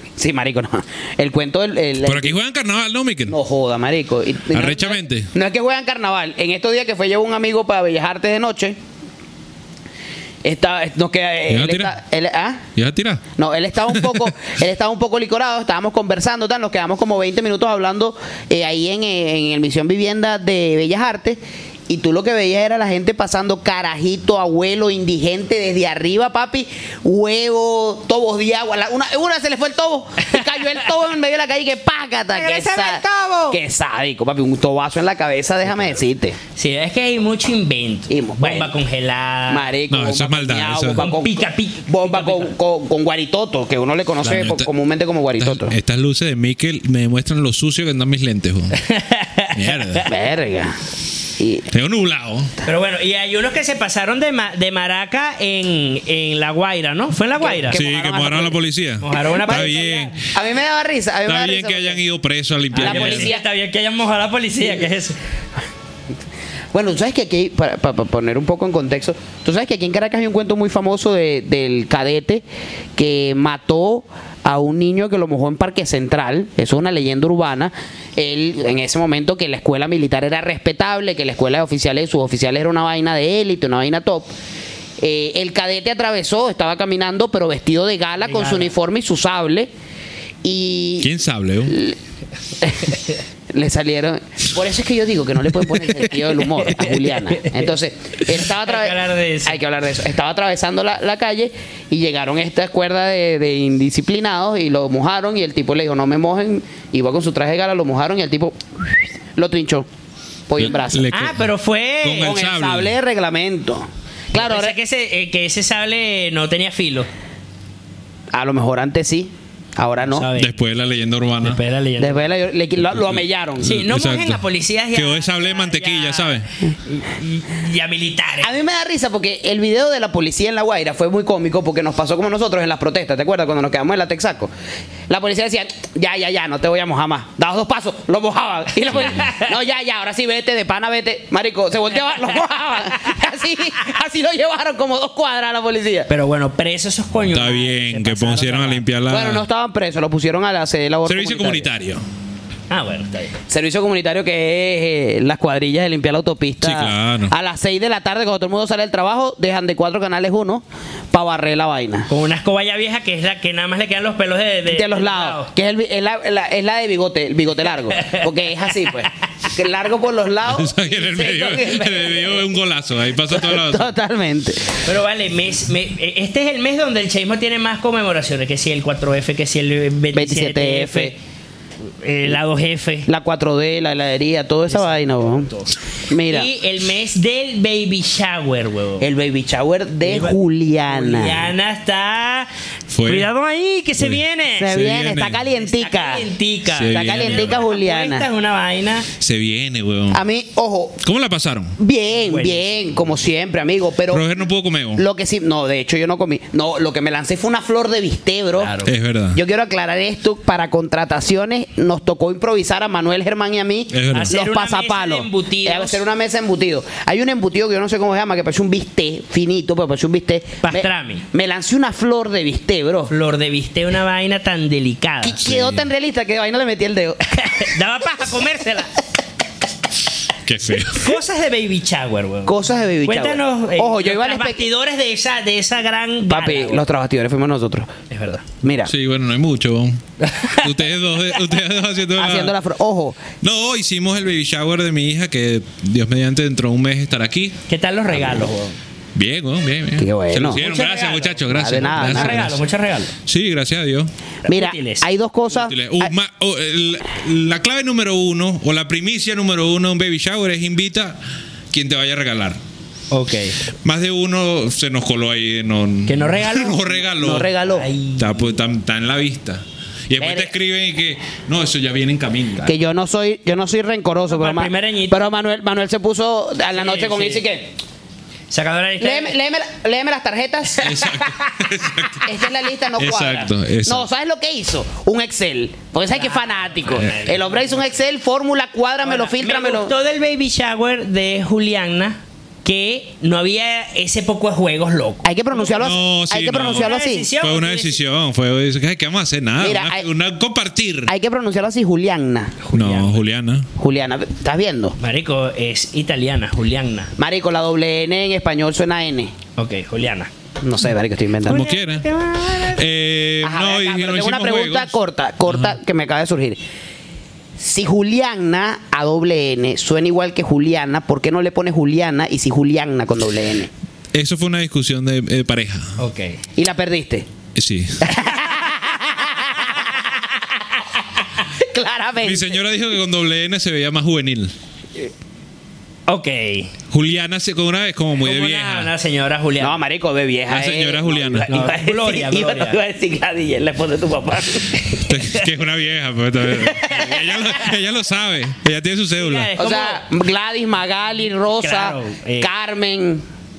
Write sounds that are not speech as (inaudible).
Sí, marico, no. El cuento del... el- Pero aquí juegan carnaval, ¿no, Miquel? No joda, marico. Y- y no- Arrechamente. No, es que juegan carnaval. En estos días que fue llevó un amigo para Bellas Artes de noche, está, nos queda... ¿Y no Él, tira? está- él- ¿ah? ¿Ya a tirar? No, él estaba un (laughs) poco, él estaba un poco licorado, estábamos conversando, tal, nos quedamos como 20 minutos hablando eh, ahí en, eh, en el Misión Vivienda de Bellas Artes. Y tú lo que veías era la gente pasando carajito, abuelo, indigente, desde arriba, papi, huevo, tobos de agua. La- una, una se le fue el tobo, y cayó el tobo en medio de la calle, que pácata, que, sa- que sádico, papi, un tobazo en la cabeza, Ah. déjame decirte. Sí, es que hay mucho invento. Y, Bomba bueno. congelada. Marico, Ah. No, eso es bomba maldad, con eso es- bomba con- Pica, pica, bomba pica, con, con- con guaritoto, que uno le conoce Claro, co- esta- comúnmente como guaritoto. Estas, estas luces de Miquel me demuestran lo sucio que andan mis lentes, weón. Mierda. Verga. Y, Tengo nublado. Pero bueno, y hay unos que se pasaron de, ma- de maraca en, en La Guaira, ¿no? ¿Fue en La Guaira? Que sí, mojaron que a la mojaron a la policía. Mojaron Ah, a la Está policía. bien. a mí me daba risa. A mí me Está daba bien risa que porque- hayan ido presos a limpiar. la mierda. policía. Está bien que hayan mojado a la policía, ¿qué es eso? Bueno, tú sabes que aquí, para, para- para poner un poco en contexto, tú sabes que aquí en Caracas hay un cuento muy famoso de- del cadete que mató a un niño que lo mojó en Parque Central. Eso es una leyenda urbana. Él, en ese momento, que la escuela militar era respetable, que la escuela de oficiales, sus oficiales era una vaina de élite, una vaina top. Eh, el cadete atravesó, estaba caminando, pero vestido de gala con su uniforme y su sable. Y ¿Quién sabe, weón? le salieron. Por eso es que yo digo que no le pueden poner el sentido del humor a Juliana. Entonces, él estaba Hay que atraves- hablar de eso. Hay que hablar de eso. Estaba atravesando la, la calle y llegaron estas cuerdas de, de indisciplinados y lo mojaron. Y el tipo le dijo, no me mojen. Iba con su traje de gala, lo mojaron y el tipo lo trinchó. Pollo en brazo. Le- Ah, pero fue... Con el con el sable. sable de reglamento. Claro, Pensé ahora- que ese, eh, que ese sable no tenía filo. a lo mejor antes sí, ahora no. ¿Sabe? Después de la leyenda urbana. Después de la leyenda. Después le- le- lo, lo amellaron. Sí, no Exacto. mojen a policías y a- Quedó de sable de y a- mantequilla, y a- ¿sabes? Y, y a militares. A mí me da risa porque el video de la policía en La Guaira fue muy cómico porque nos pasó como nosotros en las protestas, ¿te acuerdas? Cuando nos quedamos en la Texaco. La policía decía, ya, ya, ya, no te voy a mojar más. Dabas dos pasos, lo mojaban. Y la policía, no, ya, ya, ahora sí, vete, de pana, vete. Marico, se volteaba, lo mojaban. (laughs) Así, así lo llevaron como dos cuadras a la policía. Pero bueno, presos esos coños. Ah, Está bien, que pusieron a limpiar la. Bueno, no estaban presos, lo pusieron a la sede de labor Servicio comunitario. Ah, bueno, está bien. Servicio comunitario que es eh, las cuadrillas de limpiar la autopista. Sí, claro. A las 6 de la tarde, cuando todo el mundo sale del trabajo, dejan de cuatro canales uno para barrer la vaina. Con una escoba ya vieja que es la que nada más le quedan los pelos de, de los lados, que es, el, vi- es la, la- es la de bigote, el bigote largo, porque es así, pues. que largo por los (laughs) lados. en el medio, en el (laughs) medio un golazo. Ahí pasa toda la basura. Totalmente. Pero vale, mes- me- este es el mes donde el cheísmo tiene más conmemoraciones, que si el 4F, que si el 27F, eh, la 2F. La 4D, la heladería, toda esa vaina, weón. Mira, Y el mes del baby shower, huevón. el baby shower de Iba- Juliana. Juliana está... Fue. Cuidado ahí, que se Fue. viene. Se, Se viene, viene. está calientica. Está calientica. Se Está viene. calientica Esta es Juliana. una vaina. Se viene, weón. A mí, ojo, ¿Cómo la pasaron? bien, Bueno. bien, como siempre, amigo, pero Roger no pudo comer. lo que sí, no, de hecho yo no comí. No, lo que me lancé fue una flor de viste, bro. Claro. Es verdad. Yo quiero aclarar esto, para contrataciones nos tocó improvisar a Manuel Germán y a mí Es verdad. los Hacer una mesa de pasapalos. embutidos. Eh, hacer una mesa de embutidos. Hay un embutido que yo no sé cómo se llama, que parece un bisté finito, pero parece un bisté. Pastrami. Me, me lancé una flor de bisté, bro. Flor de viste una vaina tan delicada. Que Quedó tan realista que de vaina le metí el dedo. (laughs) (laughs) Daba paja comérsela. Qué feo. Cosas de baby shower, huevón. Cosas de baby shower. Cuéntanos, eh, Ojo, yo iba al los espect- bastidores de esa, de esa gran gala, Papi, güey. los trabajadores fuimos nosotros. es verdad. Mira, Sí, bueno, no hay mucho. (laughs) weón. ustedes dos, eh, ustedes dos haciendo, la- haciendo la flor. Ojo, No, hicimos el baby shower de mi hija que Dios mediante dentro de un mes estará aquí. ¿Qué tal los regalos? güey? Bien, weón, bien, bien. Qué bueno. Se lo hicieron. Muchos Gracias, regalos. muchachos. Gracias. Ah, de nada, Gracias, nada. Muchos regalos, gracias. muchos regalos. Sí, gracias a Dios. mira, Útiles. hay dos cosas. Uh, hay- ma- oh, el- la clave número uno o la primicia número uno de un baby shower es invita quien te vaya a regalar. Ok. Más de uno se nos coló ahí. No, ¿Que no (laughs) regaló? No regaló. no regaló. Ay. Está, pues, está- está en la vista. Y después te Verga. escriben y que no, eso ya viene en camino. Que yo no soy, yo no soy rencoroso, Para pero, el ma- primer añito. pero Manuel, Manuel se puso a la Sí, noche con sí. Izzy que Sacando la lista. léeme, léeme la- léeme las tarjetas. Exacto. Exacto. (laughs) Esta es la lista, no cuadra. Exacto, exacto. No, ¿sabes lo que hizo? Un Excel. Porque sabes que es fanático. El hombre hizo un Excel, fórmula, cuádramelo, Ahora, Me filtramelo. gustó del baby shower de Juliana que no había ese poco de juegos locos. Hay que pronunciarlo así. No, sí, hay que no. pronunciarlo Una así. decisión. Fue una decisión, fue ay, ¿qué vamos a hacer? Nada, Mira, una- hay- una- compartir. Hay que pronunciarlo así, Juliana. No, Juliana. Juliana, ¿estás viendo? Marico, es italiana, Juliana. Marico, la doble N en español suena N. Ok, Juliana. No sé, Marico, estoy inventando. Como quiera. Eh, Ajá, no, ven acá, y pero no tengo una hicimos pregunta juegos. corta, corta que me acaba de surgir. Si Juliana a doble N suena igual que Juliana, ¿por qué no le pone Juliana y si Juliana con doble N? Eso fue una discusión de eh, pareja. eh, Ok. Y la perdiste. (laughs) Sí. Mi Claramente. señora dijo que con doble N se veía más juvenil. Ok. Juliana se con una vez como muy de Como una- vieja. Una señora Juliana. (laughs) No, marico, ve vieja. La eh. señora No, Juliana. iba- No, iba a decir- Gloria, iba- Gloria. iba a decir Gladys, y él le pone tu (laughs) papá. (laughs) que es una vieja, pues, está (laughs) bien. ella, lo, ella lo sabe. Ella tiene su cédula. Es o como- sea, Gladys, Magali, Rosa, Claro, eh. Carmen.